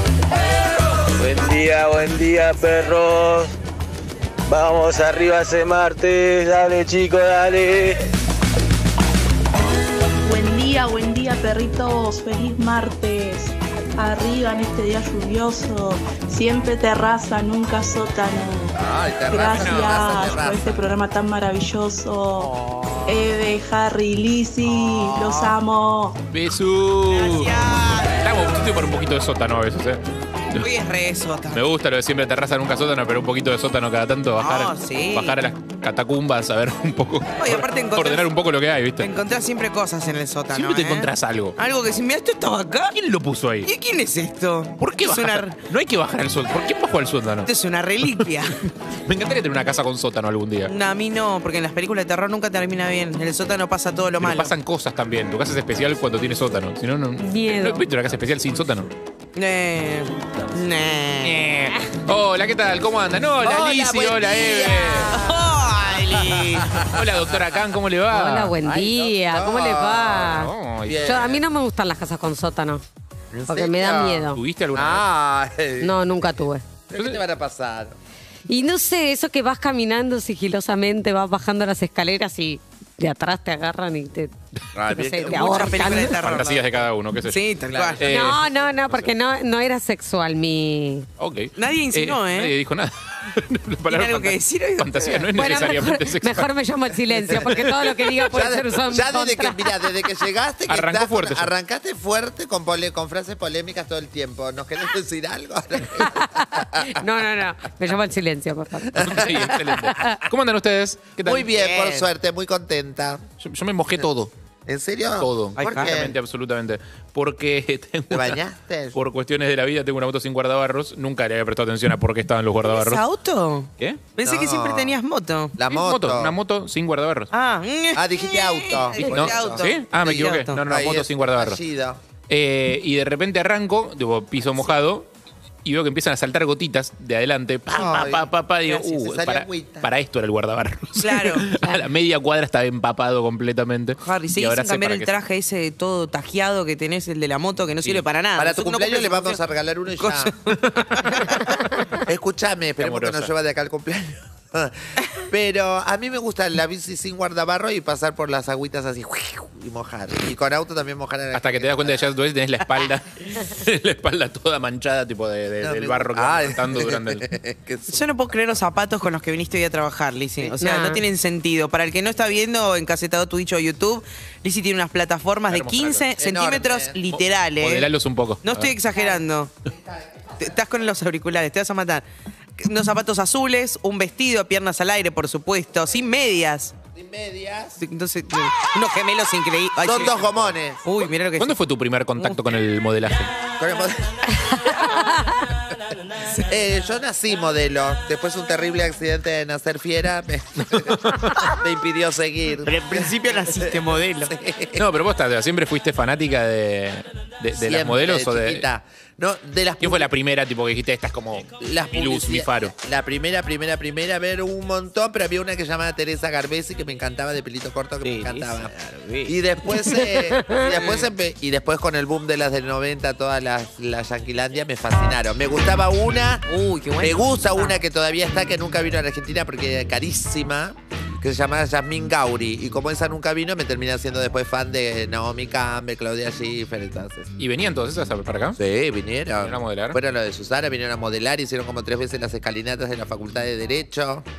Buen día, buen día, perros. Vamos arriba ese martes. Dale, chicos, dale. Buen día, buen día perritos, feliz martes. Arriba en este día lluvioso, siempre terraza, nunca sótano. Gracias por este programa tan maravilloso. Eve, Harry, Lizzy, los amo. Besu. Gracias. Estamos justo por un poquito de sótano a veces, eh. Hoy es re sota. Me gusta lo de siempre terraza, nunca sótano, pero un poquito de sótano cada tanto, bajar, No, Oh, sí. bajar a las catacumbas, a ver un poco. y aparte encontrás- ordenar un poco lo que hay, ¿viste? Encontrás siempre cosas en el sótano. Siempre te ¿eh? encontrás algo. Algo que si mira, esto estaba acá. ¿Quién lo puso ahí? ¿Y quién es esto? ¿Por qué es bajar? una, No hay que bajar al sótano. ¿Por qué bajo al sótano? Esto es una reliquia. Me encantaría tener una casa con sótano algún día. no, a mí no, porque en las películas de terror nunca termina bien. En el sótano pasa todo lo Pero malo. pasan cosas también. Tu casa es especial cuando tiene sótano. Si no, no. ¿No has visto una casa especial sin sótano? Eh, eh. Eh. Hola, ¿qué tal? ¿Cómo andan? Hola, Hola, Lizzy. buen Hola, día. Eve. Oli. Hola, doctora Khan, ¿cómo le va? Ah, Hola, buen día. ¿Cómo les va? Ay, Yo- a mí no me gustan las casas con sótano. Porque me da miedo. ¿Tuviste alguna Ay, No, nunca tuve. ¿pero Ah, ¿Qué te van a pasar? Y no sé, eso que vas caminando sigilosamente, vas bajando las escaleras y de atrás te agarran y te Ah, no sé, te muchas ahorcan. películas de terror. Fantasías de cada uno, qué sé yo. Sí, tal cual. Eh, No, no, no, porque no, no era sexual mi. ok. Nadie insinuó, ¿eh? Nadie dijo nada. La palabra algo que fanta- decir hoy? Fantasía no es Bueno, necesariamente mejor, sexual. mejor me llamo al silencio, porque todo lo que diga puede Ya de- ser usado en mi Ya desde que, contra. mirá, desde que llegaste, que Arrancó estás- fuerte. arrancaste fuerte con, pole- con frases polémicas todo el tiempo. ¿Nos querés Ah. decir algo? No, no, no. Me llamo al silencio, por favor. Sí, excelente. ¿Cómo andan ustedes? ¿Qué tal? Muy bien, por suerte, muy contenta. Yo, yo me mojé todo. ¿En serio? Todo. ¿Por qué? Absolutamente, absolutamente. Porque tengo. ¿Te una- bañaste? por cuestiones de la vida tengo un auto sin guardabarros. Nunca le había prestado atención a por qué estaban los ¿Tienes guardabarros. auto? ¿Qué? Pensé que No. siempre tenías moto. La Sí, moto. Una moto sin guardabarros. Ah, Ah, dijiste auto. Dijiste por No, eso. auto. ¿Sí? Ah, me Sí, equivoqué. auto. No, no, no, Ahí moto es sin guardabarros. fallido. Eh, y de repente arranco, digo, piso mojado, y veo que empiezan a saltar gotitas de adelante. Pa, pa, Ay, pa, pa, pa, digo, gracias, "Uh, se sale para, agüita". para esto era el guardabarros. Claro. a la media cuadra estaba empapado completamente. Harry, sí, Y ahora sin sé cambiar para el qué traje ese todo tajeado que tenés, el de la moto, que no sirve para Ah, nada. Para tu Uno cumpleaños cumple le su vamos a función. regalar uno y ya. Cosa- Escúchame, esperemos que amorosa. nos lleva de acá al cumpleaños. Pero a mí me gusta la bici sin guardabarro y pasar por las agüitas así y mojar. Y con auto también mojar. en la- Hasta que te das cuenta de ya tú tenés la espalda, la espalda toda manchada, tipo de, de- No, del me- barro que Ah, va levantando durante el. que sí. Yo no puedo creer los zapatos con los que viniste hoy a trabajar, Lizzy. O sea, Nah. no tienen sentido. Para el que no está viendo encasetado tu dicho YouTube, Lizzy tiene unas plataformas de Hermosa, 15 Enorme. centímetros literales. Modelalos un poco. No A estoy ver. exagerando. Te- Estás con los auriculares, te vas a matar. Unos zapatos azules, un vestido, piernas al aire, por supuesto, sin medias. Y medias. Entonces, unos gemelos increíbles. Son dos gomones. Uy, mirá lo que ¿Cuándo fue tu primer contacto con el modelaje? Con el modelo. Eh, yo nací modelo. Después un terrible accidente de nacer fiera me, me impidió seguir. principio naciste modelo. No, pero vos estás- siempre fuiste fanática de, de- de Siempre, las modelos o de. chiquita. No, de las ¿Quién fue la primera tipo que dijiste esta es como las mi luz, mi publicidad- faro? La primera, primera, primera, a ver un montón, pero había una que llamaba Teresa Garbesi que me encantaba de pelito corto que Teresa me encantaba. Garbesi. Y después, eh, y después empe- y después con el boom de las del 90, todas las la Yanquilandia me fascinaron. Me gustaba una, Uy, qué bueno. me gusta una que todavía está, que nunca vino a la Argentina porque era carísima. Que se llamaba Jasmine Gauri. Y como esa nunca vino, me terminé siendo después fan de Naomi Campbell, Claudia Schiffer, entonces. ¿Y venían todas esas para acá? Sí, vinieron. ¿Vinieron a modelar? Fueron lo de Susana, vinieron a modelar, hicieron como tres veces las escalinatas de la Facultad de Derecho.